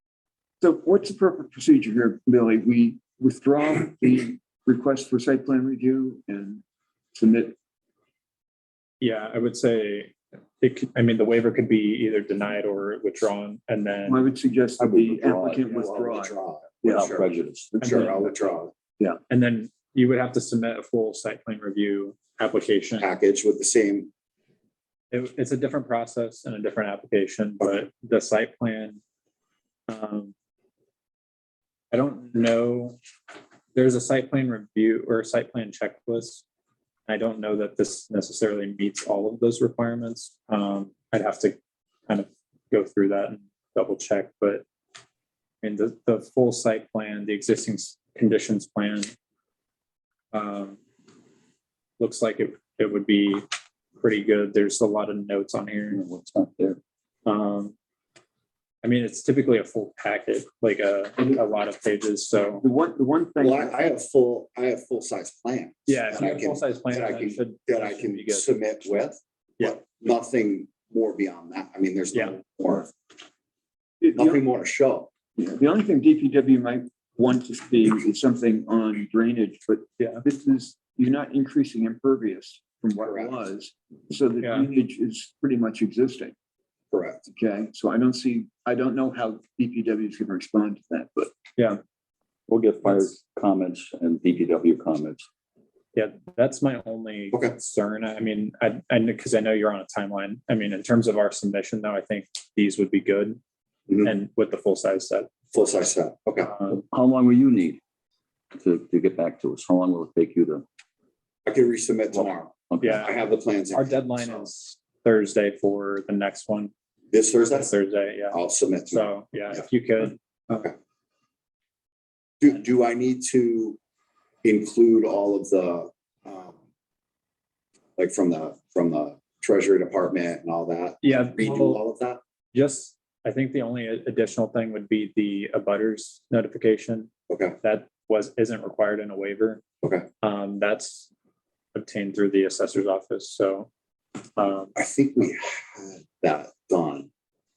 So what's the proper procedure here, Billy? We withdraw the request for site plan review and submit, Yeah, I would say it could, I mean, the waiver could be either denied or withdrawn and I then would suggest I that would the withdraw it, applicant You know, I'll withdraw. withdraw. it. Yeah, Without prejudice. Sure, I'll withdraw And then you would have to submit a full site plan review application. the package with the same, It- it's a different process and a different application, but the site plan. um, I don't know, there's a site plan review or a site plan checklist. I don't know that this necessarily meets all of those requirements. Um, I'd have to kind of go through that and double check, but. And the, the full site plan, the existing s- conditions plan. um, Looks like it, it would be pretty good. There's a lot of notes on here. What's not there? Um, I mean, it's typically a full packet, like a, a lot of pages, so. The one, the one thing. well, I I have full, I have full-size plan. Yeah, if That you I have a can, full-size plan, that I that can- should. that I should can be good. submit with. Yeah. but Nothing more beyond that. I mean, there's Yeah. no more, the- the nothing more to show. Yeah, the only thing DPW might want to see is something on drainage, but Yeah. this is, you're not increasing impervious from what it Correct. was. So the Yeah. drainage is pretty much existing, Correct. okay? So I don't see, I don't know how DPW is gonna respond to that, but We'll get fire That's- comments and DPW comments. Yeah, that's my only Okay. concern. I mean, I, I, because I know you're on a timeline. I mean, in terms of our submission, though, I think these would be good. Mhm. And with the full-size set. Full-size set. Okay. Uh, How long will you need to, to get back to us? How long will it take you to? I can resubmit tomorrow. okay. Yeah. I have the plans. in Our hand, deadline so is Thursday for the next one, This Thursday? That's Thursday, yeah. I'll submit. tomorrow. So, yeah, if you could, Do, do I need to include all of the, um, like from the, from the treasury department and all that? yeah. Redo we'll- all of that? Just, I think the only additional thing would be the abutters notification. Okay, That was, isn't required in a waiver. Okay. Um, that's obtained through the assessor's office, so. Um, I think we had that done.